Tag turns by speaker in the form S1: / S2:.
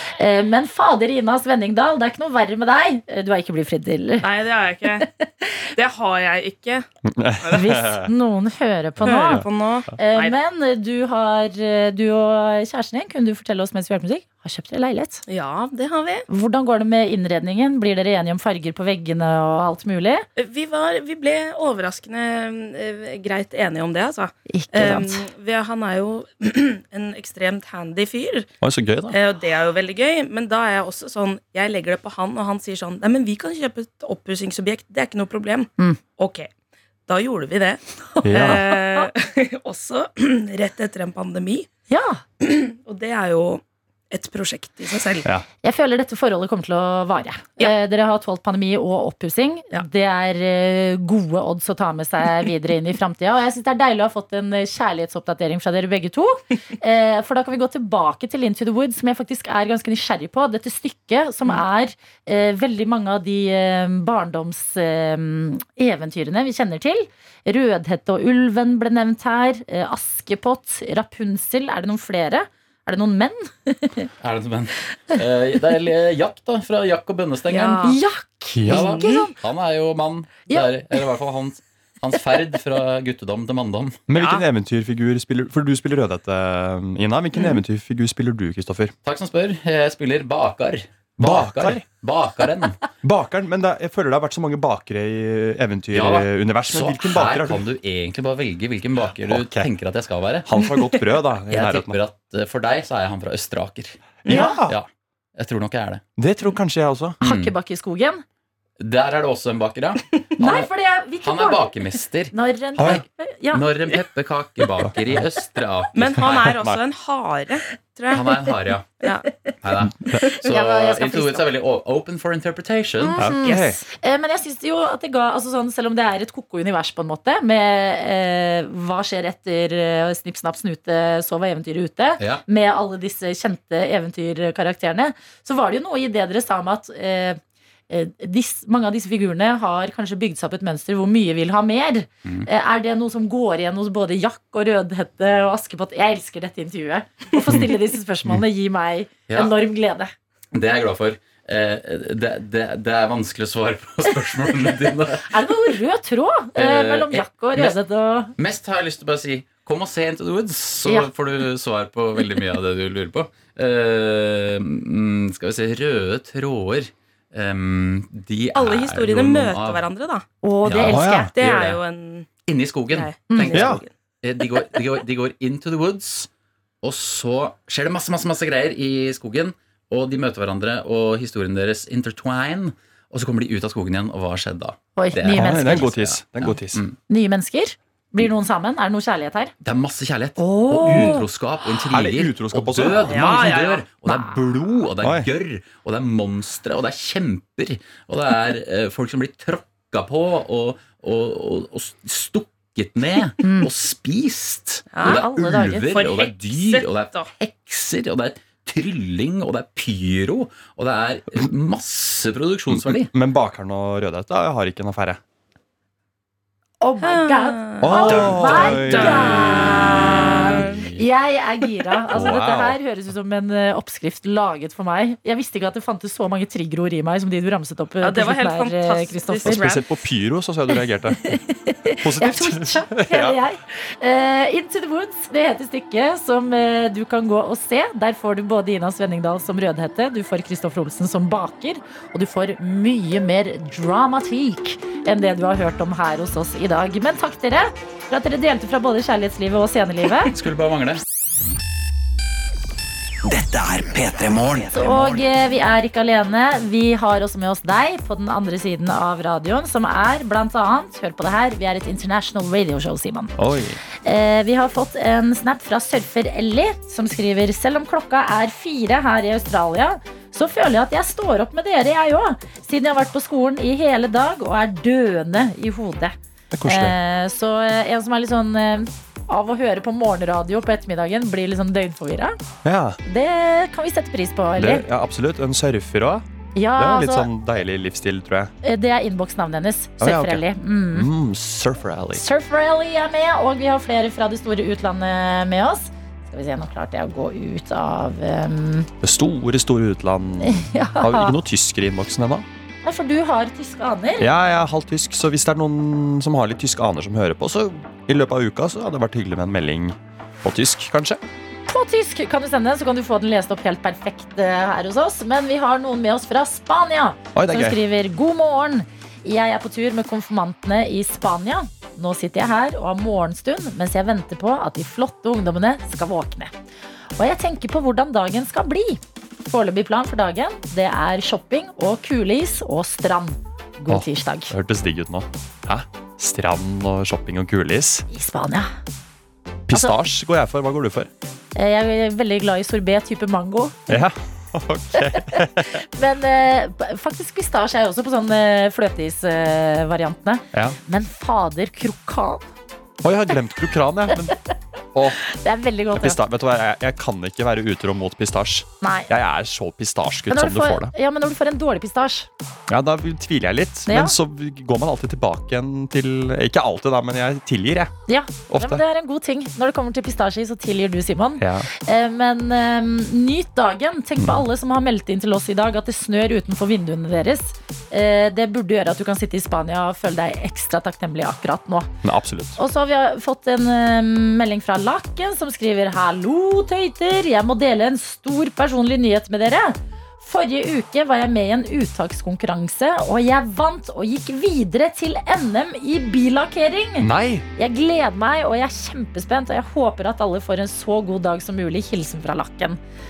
S1: Eh, Men fader, Ina Svenningdal, det er ikke noe verre med deg. Eh, Du er ikke blitt fridd til.
S2: Nei, det har jeg ikke. Det har jeg ikke.
S1: Hvis noen hører på nå.
S2: Hører på nå.
S1: Eh,
S2: Nei.
S1: Men du, har, eh, du og kjæresten din kunne du fortelle oss mens vi hørte musikk, har kjøpt dere leilighet.
S2: Ja, det har vi.
S1: Hvordan går det med innredningen? Blir dere enige om farger på veggene og alt mulig?
S2: Vi, var, vi ble overraskende eh, greit enige om det, altså.
S1: Ikke sant.
S2: Um, vi, han er jo en ekstremt handy fyr,
S3: Oi, så gøy, da.
S2: eh, og det er jo veldig gøy. Men da er jeg også sånn Jeg legger det på han, og han sier sånn Nei, men vi kan kjøpe et oppussingsobjekt. Det er ikke noe problem.
S1: Mm.
S2: Ok. Da gjorde vi det.
S3: Ja.
S2: Eh, også rett etter en pandemi.
S1: Ja.
S2: Og det er jo et prosjekt i seg selv.
S3: Ja.
S1: Jeg føler dette forholdet kommer til å vare.
S2: Ja.
S1: Eh, Dere har tålt pandemi og oppussing.
S2: Ja.
S1: Det er eh, gode odds å ta med seg videre inn i framtida. Og jeg syns det er deilig å ha fått en eh, kjærlighetsoppdatering fra dere begge to. Eh, For da kan vi gå tilbake til Into the Woods, som jeg faktisk er ganske nysgjerrig på. Dette stykket som
S2: Mm.
S1: er eh, veldig mange av de eh, barndomseventyrene vi kjenner til. Rødhette og ulven ble nevnt her. Eh, Askepott, Rapunsel. Er det noen flere? Er Er det noen menn?
S4: Er det, men, eh, det er eh, Jack, da, fra Jack og Bønnestengeren.
S2: Ja.
S1: Ja,
S4: Ja,
S1: ikke sant?
S4: han er jo mann. Det
S1: Ja.
S4: er- eller i hvert fall hans, hans ferd fra guttedom til manndom.
S3: Men hvilken eventyrfigur spiller For du spiller Rødhette, eh, Ina. Hvilken eventyrfigur spiller du, Kristoffer?
S4: Takk som spør. Jeg spiller bakar.
S3: Bakar?
S4: Bakaren.
S3: Bakeren. Men det, jeg føler det har vært så mange bakere i eventyruniverset.
S4: Så
S3: Men hvilken baker
S4: her
S3: er
S4: kan
S3: du?
S4: du egentlig bare velge hvilken baker du
S3: Ok.
S4: tenker at jeg skal være.
S3: Han som har godt brød, da. I
S4: Jeg
S3: nærheten.
S4: tipper at eh, for deg så er han fra Østeraker.
S3: Ja,
S4: Ja. Jeg tror nok jeg er det.
S3: det tror kanskje jeg også.
S4: Mm.
S1: Hakkebakk i skogen?
S4: Der er det også en baker, ja.
S1: Nei,
S4: Han er,
S1: for det er hvilken
S4: han er
S1: barn-
S4: bakemester.
S1: Når en
S3: Ah,
S1: ja.
S4: Når en pepperkakebaker i Østre Aker
S2: Men han
S4: Nei,
S2: er også en hare, tror jeg.
S4: Han er en hare, ja.
S2: Ja.
S4: Neida. Så
S1: Jeg var- jeg skal
S4: Into Woods er veldig o- open for interpretation.
S2: Mm.
S3: Ok.
S2: Yes.
S1: Eh, Men jeg synes jo at det ga altså sånn, Selv om det er et koko univers på en måte Med eh, hva skjer etter eh, Snipp, snapp, snute, sov og eventyret ute
S4: Ja.
S1: Med alle disse kjente eventyrkarakterene Så var det jo noe i det dere sa om at eh, eh, disse- mange av disse figurene har kanskje bygd seg opp et mønster hvor mye vil ha mer.
S4: Mm.
S1: Eh, Er det noe som går igjen hos både Jack og Rødhette og Askepott? Jeg elsker dette intervjuet. Å få stille disse spørsmålene gir meg
S4: Ja.
S1: enorm glede.
S4: Det er jeg glad for. Eh, Det, det, det er vanskelig å svare på spørsmålene dine.
S1: Er det noe rød tråd eh,
S4: Eh,
S1: mellom Jack og
S4: eh, men-
S1: Rødhette og
S4: Mest har jeg lyst til å bare si Kom og se Into the Woods, så
S1: Ja.
S4: får du svar på veldig mye av det du lurer på. Eh, mm, skal vi se Røde tråder. Em, de
S2: Alle
S4: er
S2: historiene
S4: jo noen
S2: møter
S4: av-
S2: hverandre, da.
S1: Å, det
S4: Ja.
S1: elsker jeg.
S2: Det
S4: Gjør
S2: er
S4: det. Mm.
S2: jo en
S4: Inni skogen.
S2: greie.
S4: tenker jeg.
S3: Ja.
S4: Eh, De, går, de, går, de går into the woods, og så skjer det masse, masse, masse greier i skogen. Og de møter hverandre, og historien deres intertwine. Og så kommer de ut av skogen igjen, og hva har skjedd da?
S1: Oi,
S4: Det er-
S1: nye
S3: Ja, det er en
S1: mennesker.
S3: god tiss. Det er en god tiss.
S4: Mm.
S1: nye mennesker. Blir noen sammen? Er det noe kjærlighet her?
S4: Det er masse kjærlighet.
S1: Åh.
S4: Og utroskap og
S3: Er det
S4: intriger.
S3: utroskap
S4: Og
S3: også?
S4: død.
S2: Ja,
S4: mange
S2: ja,
S4: som
S2: ja.
S4: dør. Og det er blod, og det
S3: Oi.
S4: er gørr, og det er monstre, og det er kjemper. Og det er eh, folk som blir tråkka på og, og, og, og stukket ned og spist.
S2: Mm. Ja,
S4: og det
S1: alle dager.
S4: er ulver, og det er dyr, og det er hekser, og det er trylling, og det er pyro, og det er masse produksjonsverdi.
S3: Men bakeren og Rødhette har ikke en affære.
S1: Oh my
S2: Ah.
S1: god!
S3: Oi.
S1: Oh my
S3: Oi.
S1: god! Jeg er gira. Altså,
S3: Wow.
S1: Dette her høres ut som en eh, oppskrift laget for meg. Jeg visste ikke at det fantes så mange triggerord i meg som de du ramset opp. eh,
S2: Ja, det
S1: på
S2: var helt
S1: slutten her, eh,
S2: fantastisk.
S1: Kristoffer.
S3: Og spesielt på pyro så så jeg du reagerte.
S1: Jeg
S3: Positivt.
S1: twitcha, hele jeg. Eh, Into the Woods det heter stykket som eh, du kan gå og se. Der får du både Ina Svenningdal som Rødhette, du får Kristoffer Olsen som baker, og du får mye mer dramatikk enn det du har hørt om her hos oss i dag. Men takk dere for at dere delte fra både kjærlighetslivet og scenelivet.
S4: Skulle bare mangle.
S5: Dette er P3 Morgen.
S1: Og eh, vi er ikke alene. Vi har også med oss deg på den andre siden av radioen, som er blant annet Hør på det her, vi er et international radio show, Simon.
S3: Oi.
S1: Eh, vi har fått en snap fra surfer Ellie, som skriver Selv om klokka er fire her i Australia, så føler jeg at jeg står opp med dere, jeg òg. Siden jeg har vært på skolen i hele dag og er døende i hodet.
S3: Det er koselig.
S1: Eh, så eh, en som er litt sånn eh, av å høre på morgenradio på ettermiddagen, blir litt sånn døgnforvirra.
S3: Ja,
S1: Det kan vi sette pris på,
S3: det,
S1: Ellie.
S3: ja absolutt. En surfer òg.
S1: Ja,
S3: Det er litt
S1: altså,
S3: sånn deilig livsstil, tror jeg.
S1: eh, det er innboksnavnet hennes.
S3: Å,
S1: Surfer
S3: ja, ok.
S1: Ellie. Mm.
S3: Mm, surfer alley.
S1: Surf Rally er med, og vi har flere fra det store utlandet med oss. Skal vi se, nå klarte jeg å gå ut av um,
S3: Det store, store utland. Har vi ikke noe tysker i innboksen ennå?
S1: Nei, for du har tyske aner.
S3: Ja, jeg er halvt tysk, så hvis det er noen som har litt tyske aner som hører på, så i løpet av uka så hadde det vært hyggelig med en melding på tysk, kanskje.
S1: På tysk kan du sende den, så kan du få den lest opp helt perfekt eh, her hos oss. Men vi har noen med oss fra Spania,
S3: Oi, det
S1: som
S3: er gøy.
S1: skriver God morgen. Jeg er på tur med konfirmantene i Spania. Nå sitter jeg her og har morgenstund mens jeg venter på at de flotte ungdommene skal våkne. Og jeg tenker på hvordan dagen skal bli. Foreløpig plan for dagen det er shopping og kuleis og strand. God
S3: Åh.
S1: tirsdag
S3: Det hørtes digg ut nå. Hæ? Strand og shopping og kuleis.
S1: i Spania. Altså-
S3: Pistasje går jeg for. Hva går du for?
S1: Eh, Jeg er veldig glad i sorbet type mango.
S3: Ja, ok.
S1: Men eh, p- faktisk pistasje er jo også på sånn eh, fløteisvariantene.
S3: Ja.
S1: Men fader, krokan!
S3: Oi, jeg har glemt krokran, jeg. Men Åh,
S1: Det er veldig godt. Ja.
S3: pista Vet du hva, jeg, jeg kan ikke være utro mot pistasj.
S1: Nei.
S3: Jeg er så pistasjgutt
S1: Men
S3: som
S1: når,
S3: du får det.
S1: ja, men når du får en dårlig pistasje
S3: Ja, Da tviler jeg litt,
S1: Ja.
S3: men så går man alltid tilbake igjen til Ikke alltid, da, men jeg tilgir, jeg.
S1: ja. ja,
S3: Ofte.
S1: men Det er en god ting. Når det kommer til pistasje, så tilgir du, Simon.
S3: Ja. Mm.
S1: Eh, Men eh, nyt dagen. Tenk på alle som har meldt inn til oss i dag at det snør utenfor vinduene deres. Eh, Det burde gjøre at du kan sitte i Spania og føle deg ekstra takknemlig akkurat nå.
S3: Men absolutt.
S1: Og så har vi fått en eh, melding fra Lakken som skriver Hallo tøyter, jeg må dele en stor personlig nyhet med dere. Forrige uke var jeg med i en uttakskonkurranse, og jeg vant og gikk videre til NM i billakkering.
S3: Nei!
S1: Jeg gleder meg, og jeg er kjempespent, og jeg håper at alle får en så god dag som mulig. Hilsen fra Lakken.